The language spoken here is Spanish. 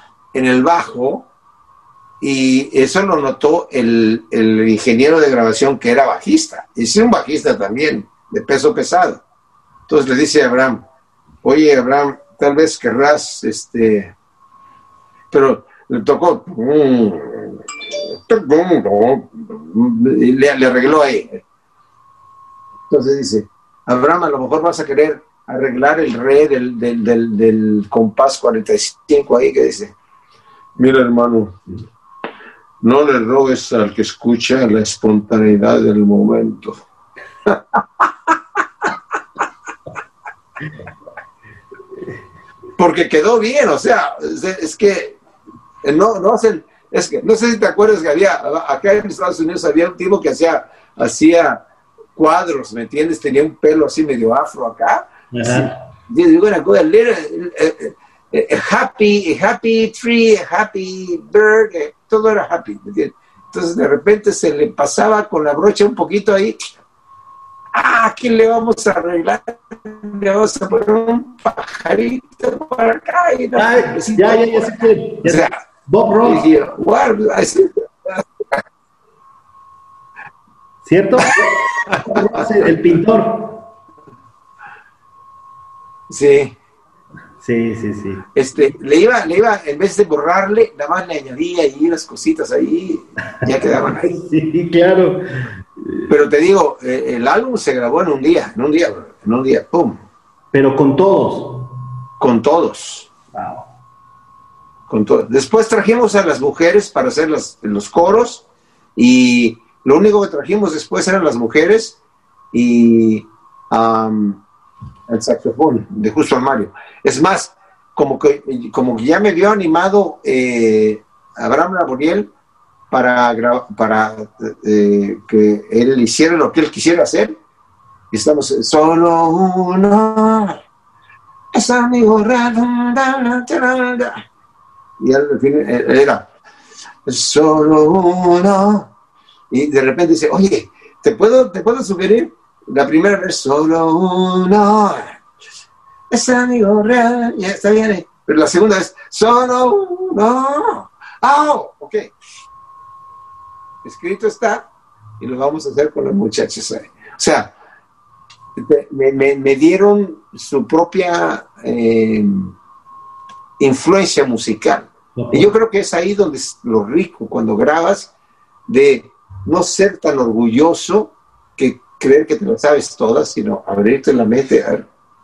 en el bajo y eso lo notó el, el ingeniero de grabación que era bajista, y sí un bajista también, de peso pesado. Entonces le dice a Abraham, oye Abraham, tal vez querrás, este, pero le tocó, y le, arregló ahí. Entonces dice, Abraham, a lo mejor vas a querer arreglar el re del, del, del, del compás 45 ahí que dice, mira hermano, no le rogues al que escucha la espontaneidad del momento. Porque quedó bien, o sea, es, que eh, no, no hacen, es que no sé si te acuerdas que había, acá en Estados Unidos había un tipo que hacía, hacía cuadros, ¿me entiendes? Tenía un pelo así medio afro acá. Ajá. Yo eh, eh, eh, happy, a happy tree, happy bird, eh, todo era happy, ¿me entiendes? Entonces de repente se le pasaba con la brocha un poquito ahí. Ah, aquí le vamos a arreglar, le vamos a poner un pajarito por acá. Y no, Ay, ya, ya, ya sé O sea, Bob y Ross? Así, ¿cierto? Bob Ross, el, el pintor. Sí, Sí, sí, sí. este, le iba, le iba, en vez de borrarle, nada más le añadía ahí unas cositas ahí, ya quedaban ahí. Sí, claro. Pero te digo, eh, el álbum se grabó en un día, en un día, en un día, pum, Pero con todos. con todos, Wow. con todos. Después trajimos a las mujeres para hacer las- los coros y lo único que trajimos después eran las mujeres y am, el saxofón de Justo Armario. Es más, como que, como que ya me vio animado eh, Abraham Laboriel para, para eh, que él hiciera lo que él quisiera hacer. Estamos eh, solo uno. Es amigo. Y al fin eh, era solo uno. Y de repente dice, oye, ¿te puedo, ¿te puedo sugerir? La primera vez, solo uno. Es amigo real. Ya está bien. eh. Pero la segunda vez, solo uno. Ah, ok. Escrito está y lo vamos a hacer con los muchachos ahí. O sea, me, me- me dieron su propia eh, influencia musical. Y yo creo que es ahí donde es lo rico, cuando grabas, de no ser tan orgulloso que creer que te lo sabes todas, sino abrirte la mente a ver